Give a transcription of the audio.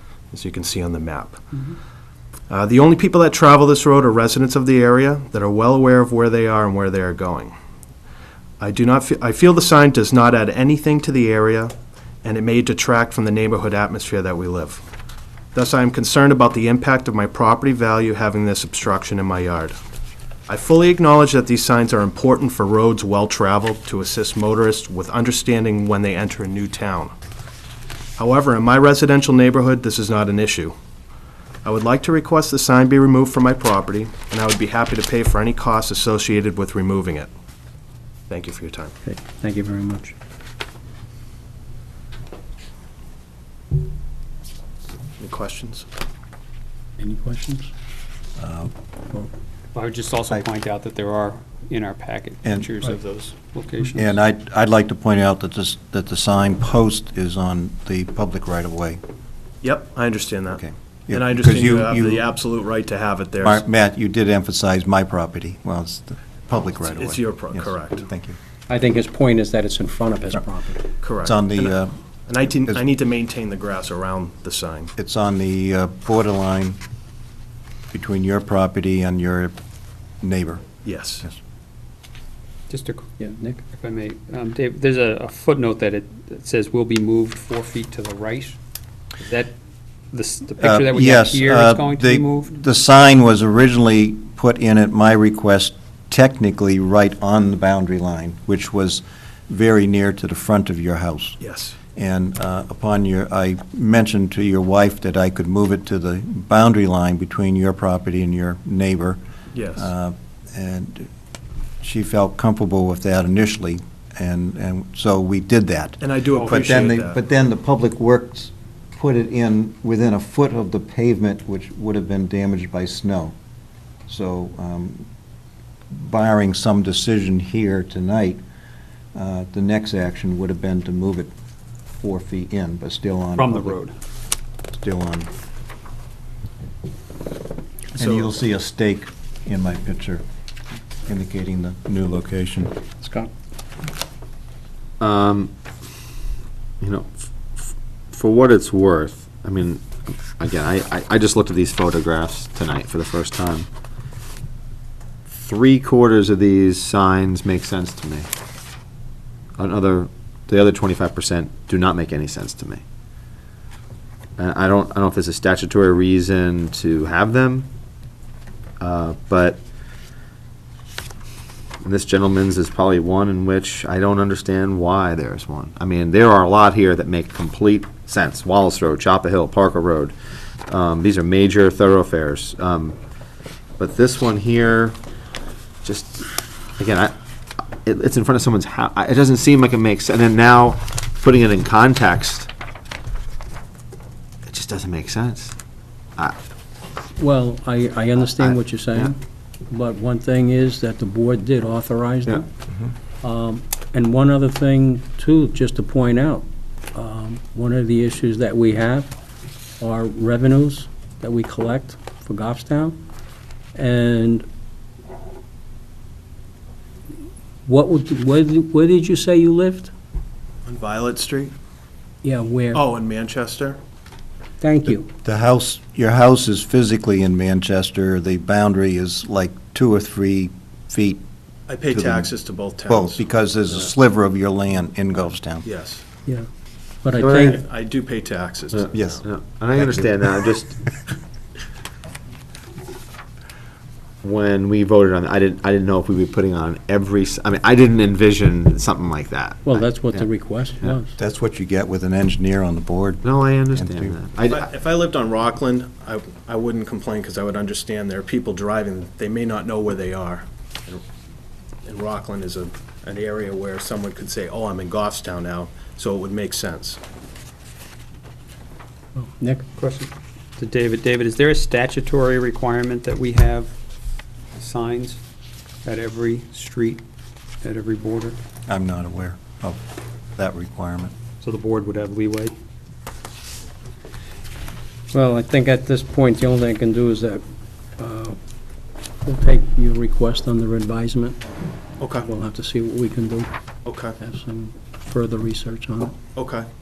as you can see on the map. Uh, The only people that travel this road are residents of the area that are well aware of where they are and where they are going. I do not, fe- I feel the sign does not add anything to the area, and it may detract from the neighborhood atmosphere that we live. Thus, I am concerned about the impact of my property value having this obstruction in my yard. I fully acknowledge that these signs are important for roads well-traveled to assist motorists with understanding when they enter a new town. However, in my residential neighborhood, this is not an issue. I would like to request the sign be removed from my property, and I would be happy to pay for any costs associated with removing it. Thank you for your time. Okay, thank you very much. Any questions? Any questions? I would just also I- point out that there are in our packet And- pictures of those locations. And I'd, I'd like to point out that this, that the sign post is on the public right-of-way. Yep, I understand that. Okay. And I Yeah, understand because you have you- the absolute right to have it there. Mar- Matt, you did emphasize my property. Well, it's the public It's- right-of-way. it's your pro- Yes. correct. Thank you. I think his point is that it's in front of his property. Correct. It's on And the, I- uh, And I tin- is- I need to maintain the grass around the sign. it's on the uh, borderline between your property and your neighbor. Yes. Yes. Just a qu- Yeah, Nick? if I may, um, Dave, there's a a footnote that it that says will be moved four feet to the right. Is that the s- the Uh, picture that we have yes, here uh, is going to be the- moved? The sign was originally put in at my request technically right on the boundary line, which was very near to the front of your house. Yes. And uh, upon your, I mentioned to your wife that I could move it to the boundary line between your property and your neighbor. Yes. Uh, And she felt comfortable with that initially, and, and so we did that. And I do But then, appreciate the- that. but then the Public Works put it in within a foot of the pavement, which would have been damaged by snow. So um, barring some decision here tonight, uh, the next action would have been to move it four feet in, but still on. From the public- road. Still on. And So- you'll see a stake in my picture indicating the new location. Scott? Um, you know, f- f- for what it's worth, I mean, again, I, I, I just looked at these photographs tonight for the first time. Three quarters of these signs make sense to me. Another, the other twenty-five percent do not make any sense to me. And I don't, I don't know if there's a statutory reason to have them, uh, but and this gentleman's is probably one in which I don't understand why there's one. I mean, there are a lot here that make complete sense. Wallace Road, Chapel Hill, Parker Road. Um, these are major thoroughfares. Um, but this one here, just, again, I, it, it's in front of someone's house. It doesn't seem like it makes, and then now putting it in context, it just doesn't make sense. Well, I, I understand what you're Yeah. saying, but one thing is that the board did authorize them. Um, And one other thing, too, just to point out, um, one of the issues that we have are revenues that we collect for Goffstown, and what would, where, did- where did you say you lived? On Violet Street? Yeah, where? Oh, in Manchester? Thank you. The house, your house is physically in Manchester, the boundary is like two or three feet I pay To the- taxes to both Both, towns. because there's a sliver of your land in Goffstown. Yes. But I Go ahead. think, I I do pay taxes. to Yeah. the Yes. town. Yeah, and I understand that, I'm just, when we voted on, it, I didn't, I didn't know if we'd be putting on every, s- I mean, I didn't envision something like that. well, that's what the Yeah. request Yeah. was. That's what you get with an engineer on the board. No, I understand that. I- If I- If I lived on Rockland, I, I wouldn't complain because I would understand there are people driving, they may not know where they are. And- And Rockland is a, an area where someone could say, oh, I'm in Goffstown now, so it would make sense. Oh, Nick? Question to David. David, is there a statutory requirement that we have signs at every street, at every border? I'm not aware of that requirement. So the board would have leeway? Well, I think at this point, the only thing I can do is that uh, we'll take your request under advisement. Okay, We'll have to see what we can do, okay, have some further research on it, okay.